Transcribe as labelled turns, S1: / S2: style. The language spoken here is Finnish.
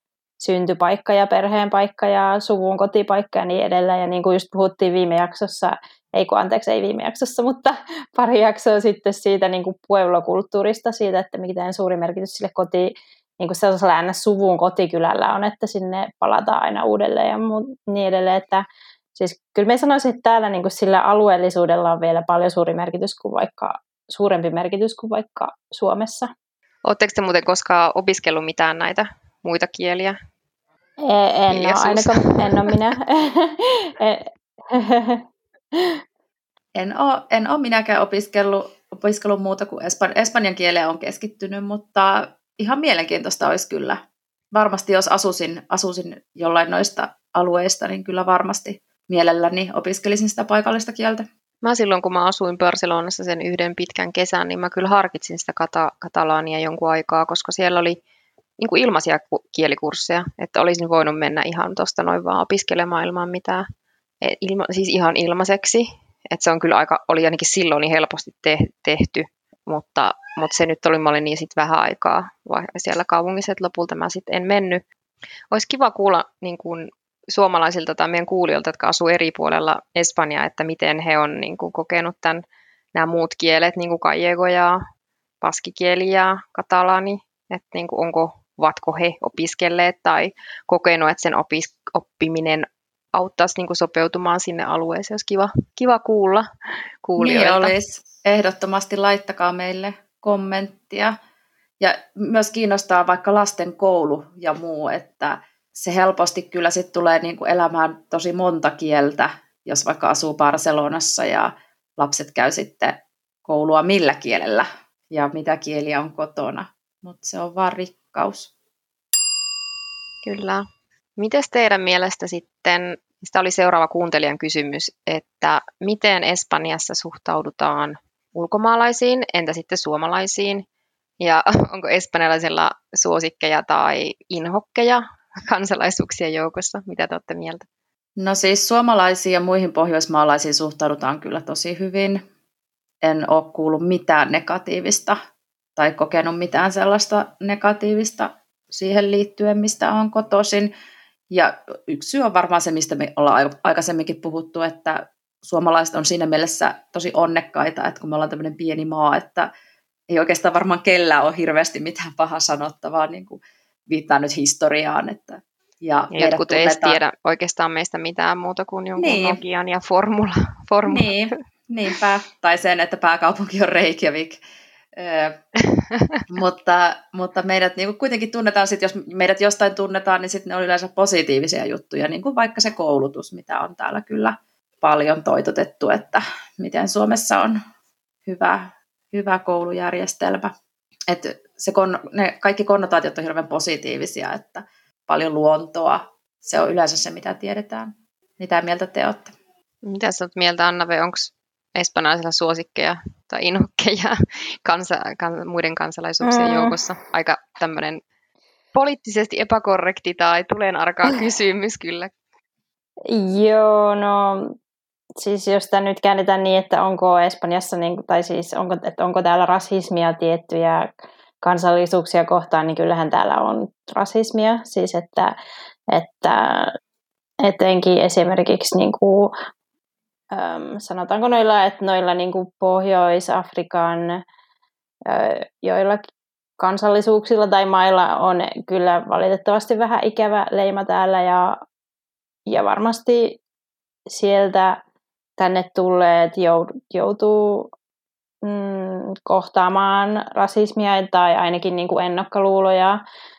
S1: syntypaikka ja perheen paikka ja suvun kotipaikka ja niin edelleen. Ja niin kuin just puhuttiin viime jaksossa, ei kun anteeksi, ei viime jaksossa, mutta pari jaksoa sitten siitä niin kuin pueblo-kulttuurista, siitä, että miten suuri merkitys sille koti, niin kuin sellaisella suvun kotikylällä on, että sinne palataan aina uudelleen ja niin edelleen, että siis kyllä me sanoisin, että täällä niin kuin sillä alueellisuudella on vielä paljon suuri merkitys kuin vaikka suurempi merkitys kuin vaikka Suomessa.
S2: Oletteko te muuten koskaan opiskellut mitään näitä muita kieliä?
S1: E, en ole, ainakaan en ole minä.
S3: en, ole, en ole minäkään opiskellut, opiskellut muuta kuin espan, espanjan kieleen on keskittynyt, mutta ihan mielenkiintoista olisi kyllä. Varmasti jos asusin, asusin jollain noista alueista, niin kyllä varmasti mielelläni opiskelisin sitä paikallista kieltä.
S2: Mä silloin, kun mä asuin Barcelonassa sen yhden pitkän kesän, niin mä kyllä harkitsin sitä kata- katalaania jonkun aikaa, koska siellä oli niin kuin ilmaisia kielikursseja, että olisin voinut mennä ihan tuosta noin vaan opiskelemaan ilman mitään, e, ilma, siis ihan ilmaiseksi. Että se on kyllä aika, oli ainakin silloin niin helposti te, tehty, mutta, mutta se nyt oli, mä olin niin sitten vähän aikaa siellä kaupungissa, että lopulta mä sitten en mennyt. Olisi kiva kuulla niin kuin suomalaisilta tai meidän kuulijoilta, jotka asuu eri puolella Espanjaa, että miten he on niin kuin, kokenut tämän, nämä muut kielet, niin kuin gallego ja paskikieli ja katalani, että niin kuin, onko, ovatko he opiskelleet tai kokenut, että sen opis, oppiminen auttaisi niin kuin, sopeutumaan sinne alueeseen. Olisi kiva, kiva kuulla kuulijoilta.
S3: Niin olisi. Ehdottomasti laittakaa meille kommenttia. Ja myös kiinnostaa vaikka lasten koulu ja muu, että se helposti kyllä sit tulee niin kuin elämään tosi monta kieltä, jos vaikka asuu Barcelonassa ja lapset käy sitten koulua millä kielellä ja mitä kieliä on kotona. Mutta se on vaan rikkaus.
S2: Kyllä. Mites teidän mielestä sitten, sitä oli seuraava kuuntelijan kysymys, että miten Espanjassa suhtaudutaan ulkomaalaisiin, entä sitten suomalaisiin? Ja onko espanjalaisilla suosikkeja tai inhokkeja kansalaisuuksien joukossa? Mitä te olette mieltä?
S3: No siis suomalaisiin ja muihin pohjoismaalaisiin suhtaudutaan kyllä tosi hyvin. En ole kuullut mitään negatiivista tai kokenut mitään sellaista negatiivista siihen liittyen, mistä on kotoisin. Ja yksi syy on varmaan se, mistä me ollaan aikaisemminkin puhuttu, että suomalaiset on siinä mielessä tosi onnekkaita, että kun me ollaan tämmöinen pieni maa, että ei oikeastaan varmaan kellään ole hirveästi mitään paha sanottavaa, niin kuin viittaa nyt historiaan. Että,
S2: ja ja jotkut ei tiedä oikeastaan meistä mitään muuta kuin jonkun niin. Nokian ja Formula. formula.
S3: Niin, niinpä. Tai sen, että pääkaupunki on Reykjavik. mutta, mutta meidät niin kuin kuitenkin tunnetaan, sit, jos meidät jostain tunnetaan, niin sitten ne on yleensä positiivisia juttuja, niin kuin vaikka se koulutus, mitä on täällä kyllä paljon toitotettu, että miten Suomessa on hyvä, hyvä koulujärjestelmä. Että se kon, ne kaikki konnotaatiot on hirveän positiivisia, että paljon luontoa, se on yleensä se, mitä tiedetään. Mitä mieltä te olette?
S2: Mitä sä oot mieltä, Anna, onko espanjalaisilla suosikkeja tai inhokkeja kansa, kan, muiden kansalaisuuksien mm. joukossa? Aika tämmöinen poliittisesti epäkorrekti tai tulen arkaa kysymys kyllä.
S1: Joo, no siis jos tämä nyt käännetään niin, että onko Espanjassa, niin, tai siis onko, että onko täällä rasismia tiettyjä kansallisuuksia kohtaan, niin kyllähän täällä on rasismia. Siis että, että etenkin esimerkiksi niin kuin, äm, sanotaanko noilla, että noilla niin kuin Pohjois-Afrikan joilla kansallisuuksilla tai mailla on kyllä valitettavasti vähän ikävä leima täällä ja, ja varmasti sieltä tänne tulleet joutuu mm, kohtaamaan rasismia tai ainakin niin kuin ennakkoluuloja